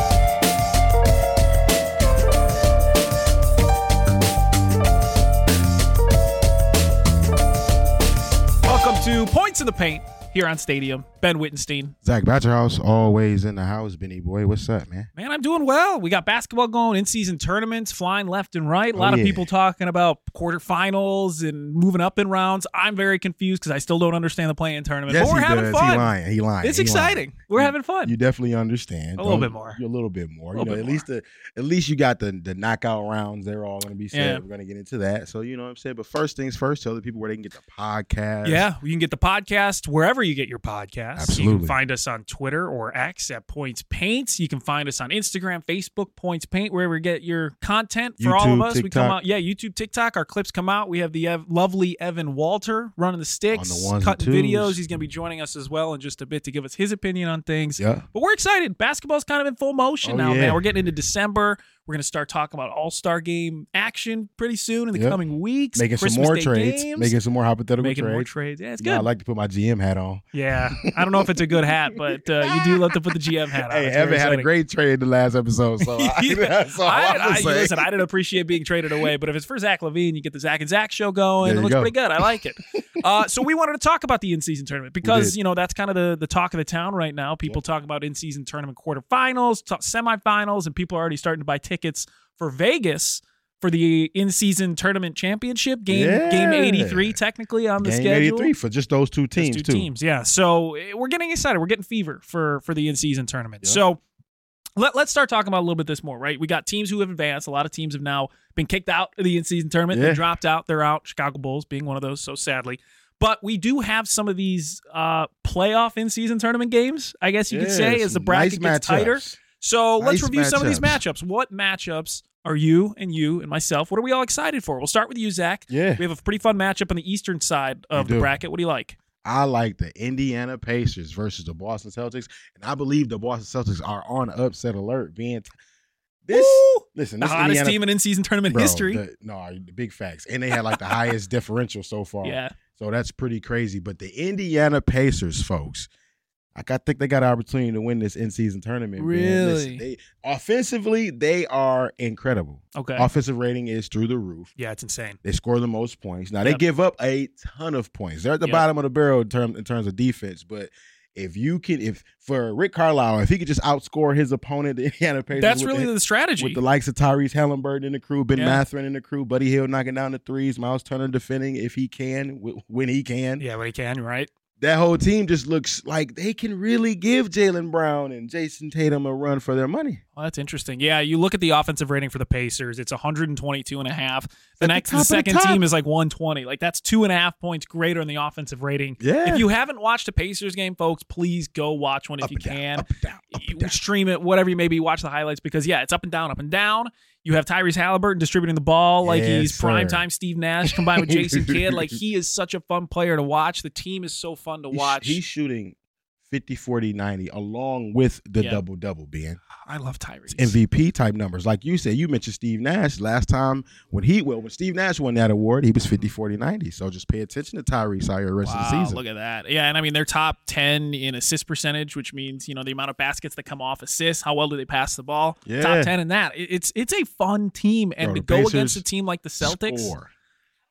Welcome to Points in the Paint here on Stadium. Ben Wittenstein. Zach Batterhouse always in the house, Benny boy. What's up, man? Man, I'm doing well. We got basketball going, in season tournaments flying left and right. A lot Oh, of yeah. people talking about quarterfinals and moving up in rounds. I'm very confused because I still don't understand the playing tournament. but we're he having does. fun. He lying. He lying. It's He lying. exciting. We're having fun. You definitely understand. A little Don't- bit more. you A little bit more. You Little bit know, at least the at least you got the the knockout rounds. They're all going to be said. Yeah. We're going to get into that. So you know what I'm saying. But first things first, tell the people where they can get the podcast. Yeah, you can get the podcast wherever you get your podcasts. You can Absolutely. find us on Twitter or X at Points Paints. You can find us on Instagram, Facebook, Points Paint, wherever you get your content for all of YouTube, us. We come TikTok. out, yeah, YouTube, TikTok. Our clips come out. We have the Ev- lovely Evan Walter running the sticks, On the ones and cutting twos. videos. He's going to be joining us as well in just a bit to give us his opinion on things. Yeah. But we're excited. Basketball's kind of in full motion Oh, now, yeah. man. We're getting into December. We're going to start talking about All Star Game action pretty soon in the Yep. coming weeks. Making some Christmas more Day trades. games. Making some more hypothetical Making trades. more trades. Yeah, it's You know, good. I like to put my GM hat on. Yeah, I don't know if it's a good hat, but uh, you do love to put the GM hat on. Hey, It's very Evan had a exciting. great trade the last episode, so I, Yeah. that's all I, I, I, can say. listen, I didn't appreciate being traded away, but if it's for Zach Levine, you get the Zach and Zach show going. There It you looks go. pretty good. I like it. uh, so we wanted to talk about the in-season tournament because did. you know that's kind of the the talk of the town right now. People talk about in-season tournament quarterfinals, t- semifinals, and people are already starting to buy tickets for Vegas. For the in-season tournament championship game, game Yeah. 83 technically on the Game schedule. 83 for just those two Just teams, two too. teams. Yeah. So eh, we're getting excited. We're getting fever for for the in season tournament. Yeah. So let, let's start talking about a little bit this more, right? We got teams who have advanced. A lot of teams have now been kicked out of the in season tournament. They Yeah. dropped out. They're out. Chicago Bulls being one of those. So sadly. But we do have some of these uh, playoff in season tournament games, I guess you could Yeah, say, as the some bracket nice gets tighter. matchups. So let's Nice review some of these matchups. matchups. What matchups are you and you and myself? What are we all excited for? We'll start with you, Zach. Yeah. We have a pretty fun matchup on the eastern side of We the do. bracket. What do you like? I like the Indiana Pacers versus the Boston Celtics, and I believe the Boston Celtics are on upset alert. Being this, Woo! listen, the this hottest Indiana, team in in-season tournament bro, history. the- no, the big facts, and they had like the highest differential so far. yeah, so that's pretty crazy. But the Indiana Pacers, folks, like, I think they got an opportunity to win this in-season tournament. man. Listen, Really? they, offensively, they are incredible. okay. Offensive rating is through the roof. yeah, it's insane. They score the most points. Now Yep. they give up a ton of points. They're at the Yep. bottom of the barrel in, term, in terms of defense, but if you can, if for Rick Carlisle, if he could just outscore his opponent, the Indiana Pacers, That's with really the, the strategy. with the likes of Tyrese Halliburton and the crew, Ben Yeah. Mathurin and the crew, Buddy Hill knocking down the threes, Miles Turner defending if he can, w- when he can. yeah, but he can, right? That whole team just looks like they can really give Jalen Brown and Jason Tatum a run for their money. Well, that's interesting. Yeah, you look at the offensive rating for the Pacers, it's 122 and a half. The at the next top the of the second top. team is like 120. Like that's two and a half points greater in the offensive rating. Yeah, If you haven't watched a Pacers game, folks, please go watch one if up you and down, can. up and down, up and you stream it, whatever you may be, watch the highlights because yeah, it's up and down, up and down. You have Tyrese Halliburton distributing the ball like Yes, he's sir. primetime Steve Nash combined with Jason Kidd. Like he is such a fun player to watch. The team is so fun to He's- watch. He's, shooting 50, 40, 90 along with the Yeah. double double, Ben. I love Tyrese. MVP type numbers. Like you said, you mentioned Steve Nash last time when he well, when Steve Nash won that award, he was 50, 40, 90. So just pay attention to Tyrese out here the rest of the Wow, season. look at that. Yeah, and I mean they're top ten in assist percentage, which means you know the amount of baskets that come off assists. How well do they pass the ball? Yeah. Top ten in that. It- It's it's a fun team, and Bro, to the go against Pacers a team like the Celtics, Score.